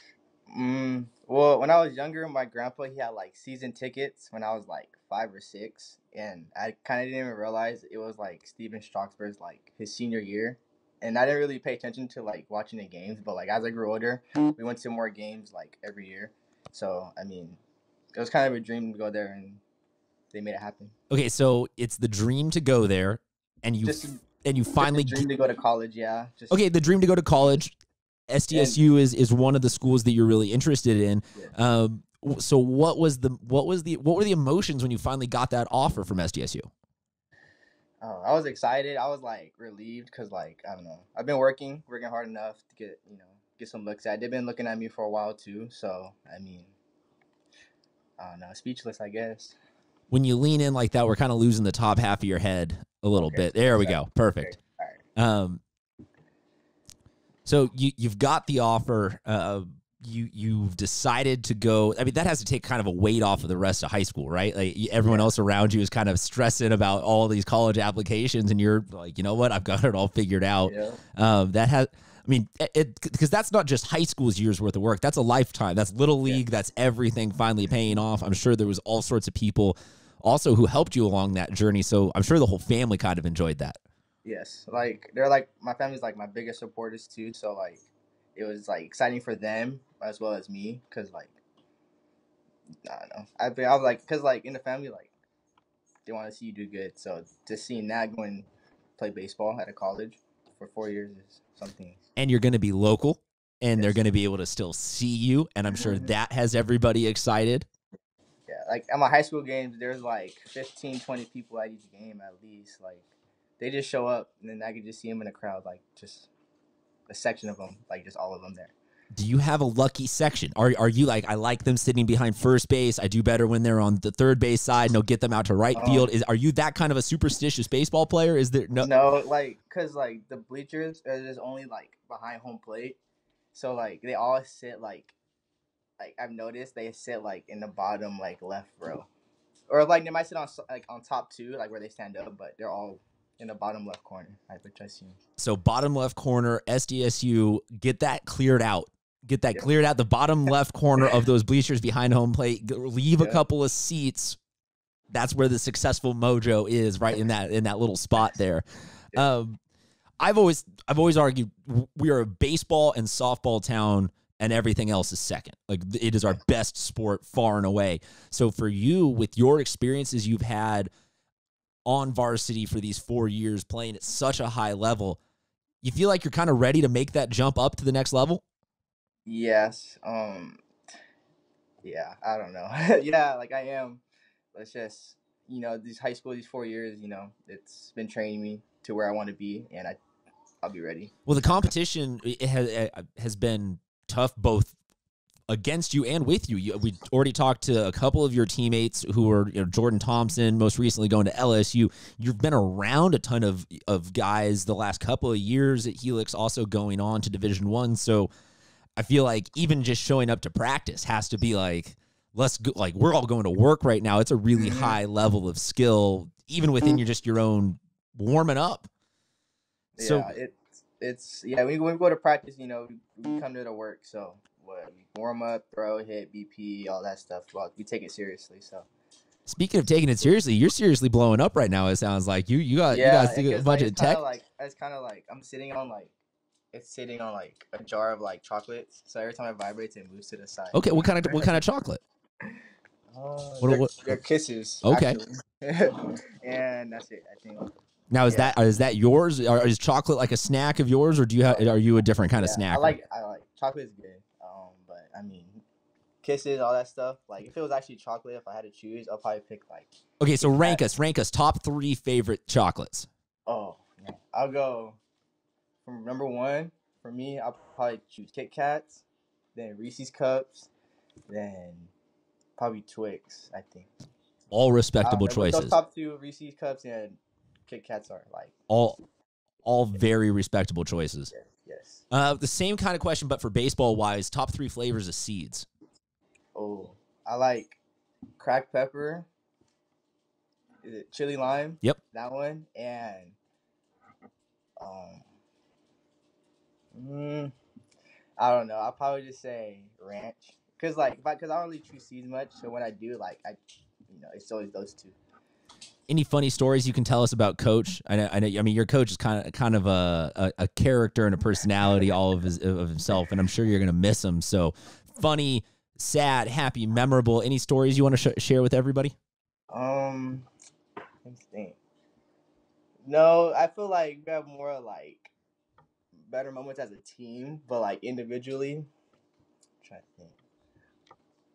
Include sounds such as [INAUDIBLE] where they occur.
Mm, well, when I was younger, my grandpa he had like season tickets when I was like five or six, and I kind of didn't even realize it was like Stephen Strasburg's like his senior year, and I didn't really pay attention to like watching the games. But like as I grew older, mm. we went to more games like every year. So I mean, it was kind of a dream to go there, and they made it happen. Okay, so it's the dream to go there, and you Just, and you finally dream to go to college. Yeah. Just, okay the dream to go to college sdsu is is one of the schools that you're really interested in Yeah. um so what was the what was the what were the emotions when you finally got that offer from sdsu Oh, I was excited. I was like relieved because like I don't know. I've been working, working hard enough to get you know get some looks at. They've been looking at me for a while too. So I mean, I don't know, speechless. I guess. when you lean in like that we're kind of losing the top half of your head a little Okay. bit there we go perfect All right. um so you you've got the offer uh you you've decided to go i mean that has to take kind of a weight off of the rest of high school right like everyone else around you is kind of stressing about all these college applications and you're like you know what i've got it all figured out Yeah. um that has I mean, it because that's not just high school's years worth of work. That's a lifetime. That's little Yeah. league. That's everything finally paying off. I'm sure there was all sorts of people also who helped you along that journey. So I'm sure the whole family kind of enjoyed that. Yes. Like they're like my family's like my biggest supporters too. So like it was like exciting for them as well as me because like I don't know. I I was like because like in the family like they want to see you do good. So just seeing that going play baseball at a college for four years is something. And you're going to be local, and they're going to be able to still see you. And I'm sure Mhm. that has everybody excited. Yeah, like at my high school games, there's like 15, 20 people at each game at least. Like they just show up, and then I could just see them in the crowd, like just a section of them, like just all of them there. Do you have a lucky section? Are are you like I like them sitting behind first base? I do better when they're on the third base side. No, get them out to right Um, field. Is are you that kind of a superstitious baseball player? Is there no? No, like cause like the bleachers are just only like behind home plate, so like they all sit like, like I've noticed they sit like in the bottom like left row, or like they might sit on like on top two like where they stand up, but they're all in the bottom left corner. Like which I see. So bottom left corner, SDSU, get that cleared out. Get that cleared out. The bottom [LAUGHS] left corner of those bleachers behind home plate. Leave a couple of seats. That's where the successful mojo is, right in that in that little spot there. [LAUGHS] Um, I've always I've always argued we are a baseball and softball town, and everything else is second. Like it is our best sport far and away. So for you, with your experiences you've had on varsity for these four years, playing at such a high level, you feel like you're kind of ready to make that jump up to the next level. Yes. Um. Yeah, I don't know. [LAUGHS] yeah, like I am. It's just you know these high school, these four years. You know, it's been training me to where I want to be, and I, I'll be ready. Well, the competition it has, has been tough both against you and with you. you. We already talked to a couple of your teammates who are you know, Jordan Thompson, most recently going to LSU. You've been around a ton of of guys the last couple of years at Helix, also going on to Division One. So I feel like even just showing up to practice has to be like let's go. Like we're all going to work right now. It's a really Mhm. high level of skill, even within your just your own warming up. So yeah, it's it's yeah. We, we go to practice, you know, we, we come to the work. So what warm up, throw, hit, BP, all that stuff. Well, we take it seriously. So Speaking of taking it seriously, you're seriously blowing up right now. It sounds like you you got yeah, you do a bunch like, of tech. Like it's kind of like I'm sitting on like it's sitting on like a jar of like chocolates. So every time it vibrates, it moves to the side. Okay, what kind of what kind of [LAUGHS] chocolate? Uh, What- they're, what- they're kisses. Okay. [LAUGHS] and that's it. I think. Now is Yeah. that is that yours? Or is chocolate like a snack of yours, or do you have are you a different kind of snack? I like I like chocolate is good. But I mean, kisses, all that stuff. Like if it was actually chocolate, if I had to choose, I'll probably pick like okay, so rank Kat. us, rank us top three favorite chocolates. oh, man. I'll go from number one for me. I'll probably choose Kit Kats, then Reese's cups, then probably Twix. I think. All respectable don't know, but choices. Those top two Reese's cups and Kit Kats are like all all very respectable choices. yes, yes. Uh, the same kind of question, but for baseball wise, top three flavors of seeds. Oh, I like cracked pepper. Is it chili lime? Yep. That one and um. Mm, I don't know. I'll probably just say ranch, cause like, because I don't really chew seeds much. So when I do, like, I, you know, it's always those two. Any funny stories you can tell us about Coach? I know, I know. I mean, your coach is kind of kind of a, a, a character and a personality all of his of himself, and I'm sure you're gonna miss him. So, funny, sad, happy, memorable. Any stories you want to sh- share with everybody? Um. No, I feel like we have more like better moments as a team, but like individually, I'm trying to think.